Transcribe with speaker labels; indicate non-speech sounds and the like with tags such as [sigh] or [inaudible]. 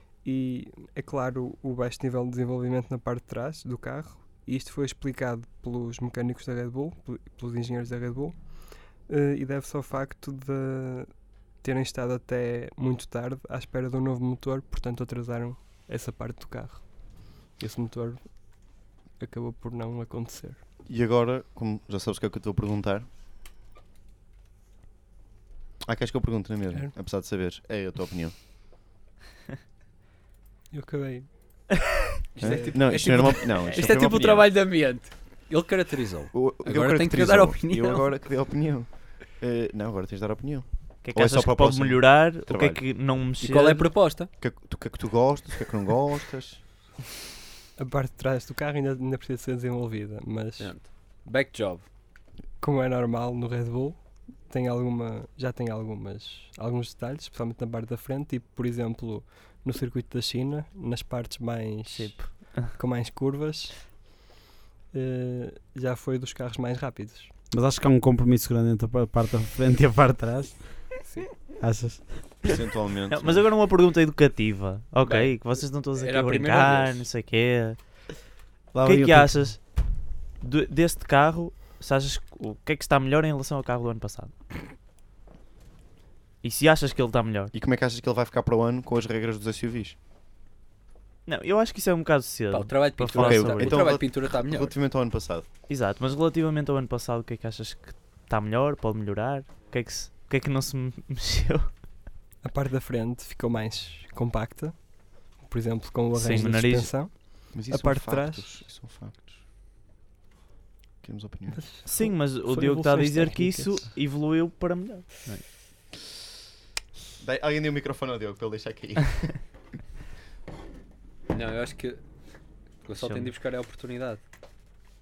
Speaker 1: E, é claro, o baixo nível de desenvolvimento na parte de trás do carro. E isto foi explicado pelos mecânicos da Red Bull, pel- pelos engenheiros da Red Bull, eh, e deve-se ao facto de terem estado até muito tarde à espera de um novo motor, portanto atrasaram essa parte do carro. Esse motor acabou por não acontecer.
Speaker 2: E agora, como já sabes o que é que eu estou a perguntar. Ah, queres que eu pergunte, não é mesmo?
Speaker 1: Claro.
Speaker 2: Apesar de saberes. É a tua opinião.
Speaker 1: Eu acabei. Eh,
Speaker 3: Isto é
Speaker 2: Hã?
Speaker 3: tipo-
Speaker 2: não,
Speaker 3: é
Speaker 2: isto
Speaker 3: tipo-
Speaker 2: não era uma, não, isto
Speaker 3: Isto é
Speaker 2: não era uma
Speaker 3: tipo o
Speaker 2: opinião.
Speaker 3: trabalho de ambiente. Ele caracterizou.
Speaker 2: O- o eu
Speaker 3: Agora tenho que
Speaker 2: caracterizo.
Speaker 3: dar opinião.
Speaker 2: Eu agora que dei a opinião. Eh, não, agora tens de dar a opinião.
Speaker 4: O que é que
Speaker 2: Ou é só
Speaker 4: achas
Speaker 2: para
Speaker 4: que
Speaker 2: a
Speaker 4: pode
Speaker 2: próxima?
Speaker 4: melhorar? O que é
Speaker 2: Trabalho.
Speaker 4: que não
Speaker 3: E
Speaker 4: mexer?
Speaker 3: qual é a proposta?
Speaker 2: O que, é que- do que é que tu gostas, o que é que não
Speaker 3: [laughs]
Speaker 2: gostas?
Speaker 1: A parte de trás do carro ainda, ainda precisa ser desenvolvida, mas
Speaker 3: Back job.
Speaker 1: como é normal no Red Bull, tem alguma, já tem algumas, alguns detalhes, especialmente na parte da frente, tipo, por exemplo, no circuito da China, nas partes mais
Speaker 4: Tipo.
Speaker 1: com mais curvas, eh, já foi dos carros mais rápidos.
Speaker 5: Mas acho que há um compromisso grande entre a parte da frente e a parte de trás.
Speaker 1: Sim.
Speaker 5: Achas?
Speaker 2: Percentualmente.
Speaker 4: Não, mas agora uma pergunta educativa, ok?
Speaker 3: Bem,
Speaker 4: que vocês não estão aqui
Speaker 3: era
Speaker 4: a
Speaker 3: a primeira
Speaker 4: brincar,
Speaker 3: vez.
Speaker 4: não sei o quê.
Speaker 5: Lá
Speaker 4: o que
Speaker 5: vem
Speaker 4: é que
Speaker 5: outro-
Speaker 4: achas do- deste carro? Se achas que- o que é que está melhor em relação ao carro do ano passado? E se achas que ele está melhor?
Speaker 2: E como é que achas que ele vai ficar para o ano com as regras dos SUVs?
Speaker 4: Não, eu acho que isso é um bocado cedo.
Speaker 3: Pá, o trabalho de
Speaker 4: Para
Speaker 3: pintura
Speaker 4: falar
Speaker 3: está-
Speaker 2: Então, sobre
Speaker 3: o
Speaker 2: isso. Então,
Speaker 3: trabalho de pintura está melhor.
Speaker 2: Relativamente ao ano passado.
Speaker 4: Exato, mas relativamente ao ano passado, o que é que achas que está melhor? Pode melhorar? O que é que, se- o que, é que não se [laughs] me- mexeu?
Speaker 1: A parte da frente ficou mais compacta, por exemplo, com o
Speaker 4: Sim,
Speaker 1: arranjo
Speaker 4: no
Speaker 1: da
Speaker 4: nariz.
Speaker 1: suspensão.
Speaker 2: Mas
Speaker 1: A
Speaker 2: isso são
Speaker 1: parte de
Speaker 2: factos.
Speaker 1: trás?
Speaker 2: Isso são factos. temos opiniões.
Speaker 4: Sim, mas o
Speaker 1: Foi
Speaker 4: Diogo está a
Speaker 1: evoluções
Speaker 4: dizer que isso
Speaker 1: técnicas.
Speaker 4: evoluiu para melhor.
Speaker 2: Dai- alguém deu o microfone ao Diogo para ele deixar cair.
Speaker 3: Não, eu acho que o Gonçalo tem de ir buscar a oportunidade.